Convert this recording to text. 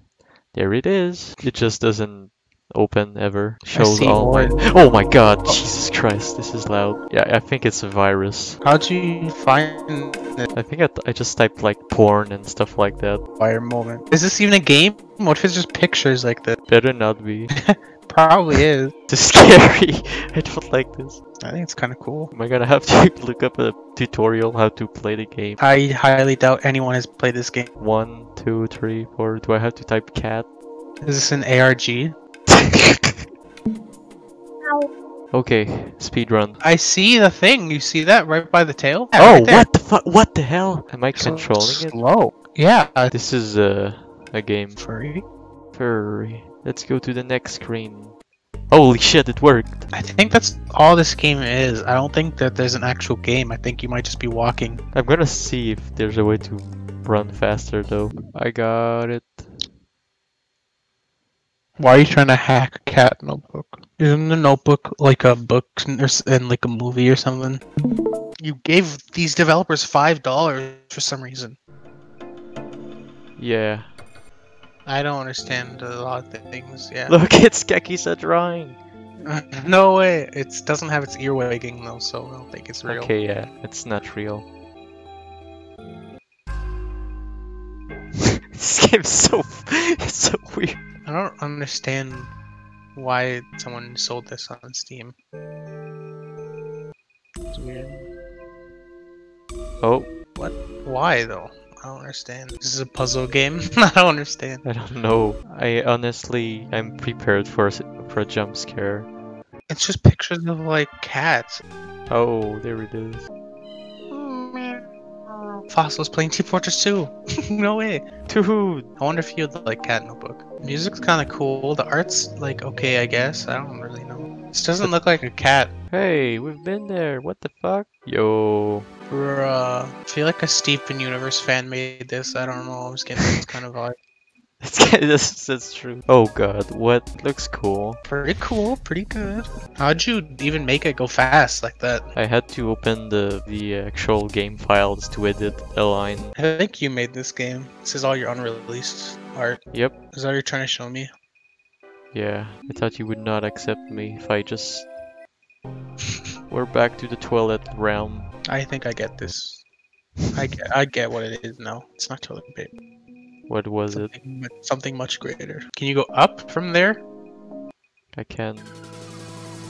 There it is. It just doesn't open ever. Shows all my. Oh my god, Jesus Christ, this is loud. Yeah, I think it's a virus. How'd you find it? I think I, I just typed like porn and stuff like that. fire moment? Is this even a game? What if it's just pictures like that? Better not be. Probably is. Too scary. I don't like this. I think it's kind of cool. Am I gonna have to look up a tutorial how to play the game? I highly doubt anyone has played this game. One, two, three, four. Do I have to type cat? Is this an ARG? okay, speed run. I see the thing. You see that right by the tail? Yeah, oh, right what the fuck? What the hell? Am I So controlling it? Slow. Yeah. uh, This is uh, a game. Furry. Furry. Let's go to the next screen. Holy shit, it worked. I think that's all this game is. I don't think that there's an actual game. I think you might just be walking. I'm gonna see if there's a way to run faster though. I got it. Why are you trying to hack a cat notebook? Isn't the notebook like a book or s- and like a movie or something? You gave these developers five dollars for some reason. Yeah. I don't understand a lot of things. Yeah. Look, it's Gekisa drawing. no way. It doesn't have its ear wagging though, so I don't think it's real. Okay, yeah, it's not real. this game's so it's so weird. I don't understand why someone sold this on Steam. It's weird. Oh, What? Why though? I don't understand. This is a puzzle game. I don't understand. I don't know. I honestly, I'm prepared for for a jump scare. It's just pictures of like cats. Oh, there it is. Fossils playing Team Fortress 2. no way. Dude, I wonder if you'd like Cat Notebook. Music's kind of cool. The art's like okay, I guess. I don't really know. This doesn't look like a cat. hey, we've been there. What the fuck? Yo, Bruh. I feel like a Steven Universe fan made this. I don't know. I'm just getting this kind of vibe. That's that's, that's true. Oh god, what looks cool? Pretty cool. Pretty good. How'd you even make it go fast like that? I had to open the the actual game files to edit a line. I think you made this game. This is all your unreleased art. Yep. Is that what you're trying to show me? Yeah, I thought you would not accept me if I just. We're back to the toilet realm. I think I get this. I get, I get what it is now. It's not toilet paper. What was it? Something, mu- something much greater. Can you go up from there? I can.